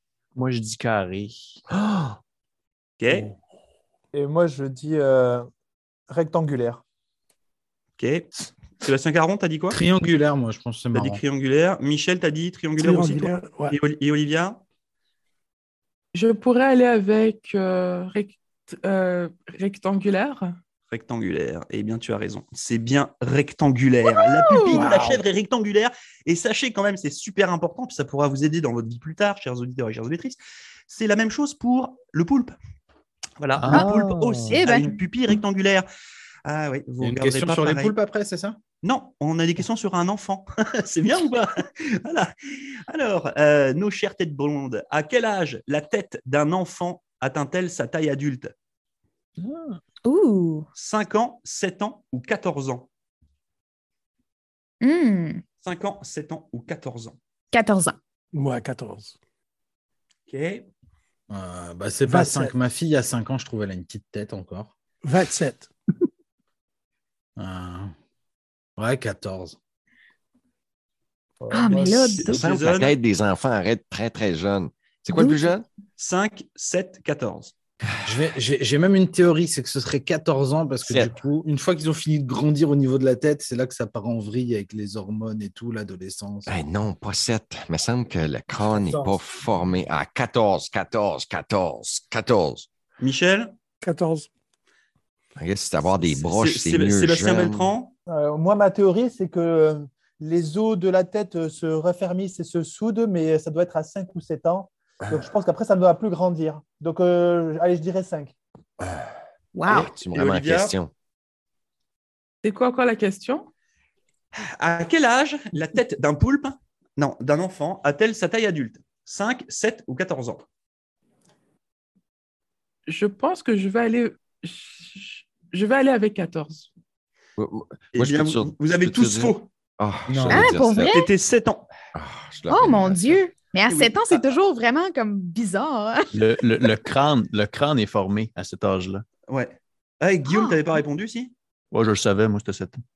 Moi, je dis carré. Oh Ok, Et moi, je dis euh, rectangulaire. ok. Sébastien Caron, t'as dit quoi Triangulaire, moi, je pense que c'est T'as dit marrant. triangulaire. Michel, t'as dit triangulaire, aussi. Triangulaire, toi ouais. Et Oli- Et Olivia Je pourrais aller avec euh, rect- euh, rectangulaire. Rectangulaire. Eh bien, tu as raison. C'est bien rectangulaire. La pupille de la Wow. chèvre est rectangulaire. Et sachez quand même, c'est super important, puis ça pourra vous aider dans votre vie plus tard, chers auditeurs et chères auditrices. C'est la même chose pour le poulpe. Voilà, Ah. le poulpe aussi Eh a ben. une pupille rectangulaire. Ah oui, Il vous y a une regarderez question pas sur les pareil. poulpes après, c'est ça Non, on a des questions sur un enfant. c'est bien ou pas Voilà. Alors, euh, nos chères têtes blondes, à quel âge la tête d'un enfant atteint-elle sa taille adulte Ouh! 5 ans, 7 ans ou 14 ans Hmm, 5 ans, 7 ans ou 14 ans. 14 ans. Moi, 14. OK. Euh, bah, C'est pas 27. 5. Ma fille, à 5 ans, je trouve, elle a une petite tête encore. 27. Euh, Ouais, 14. Ouais, Ah, mais moi, là, Il me semble que la tête des enfants arrête très, très jeune. C'est quoi le plus jeune? 5, 7, 14. Je vais- J'ai j'ai même une théorie, c'est que ce serait 14 ans parce que Sept. du coup, une fois qu'ils ont fini de grandir au niveau de la tête, c'est là que ça part en vrille avec les hormones et tout, l'adolescence. Ben non, pas 7. Il me semble que le crâne n'est pas 14. formé. Ah, 14, 14, 14, 14. Michel 14. I guess, c'est avoir Ah, des broches, c'est Sé- mieux Sébastien jeune. Beltran Euh, moi, ma théorie, c'est que euh, les os de la tête euh, se refermissent et se soudent, mais ça doit être à 5 ou 7 ans. Donc, je pense qu'après, ça ne doit plus grandir. Donc, euh, allez, je dirais 5. Wow! Eh, Tu me Et remets en Olivia? question. C'est quoi encore la question? À quel âge la tête d'un poulpe, non, d'un enfant, a-t-elle sa taille adulte 5, 7 ou 14 ans Je pense que je vais aller, je je vais aller avec 14. Moi, moi, Eh Moi, je bien, peux te- vous, vous avez je peux te tous dire- faux. Ah, Oh, je Non. voulais Ah, dire pour sept. vrai? C'était 7 ans. Ah, je l'aurais Oh mis mon à Dieu! Mais à Oui. 7 ans, c'est toujours vraiment comme bizarre. hein? Le, le- le crâne, le crâne est formé à cet âge-là. Ouais. Ah, et Guillaume, Ah. t'avais pas répondu, si Moi, je le savais, moi, c'était 7 ans.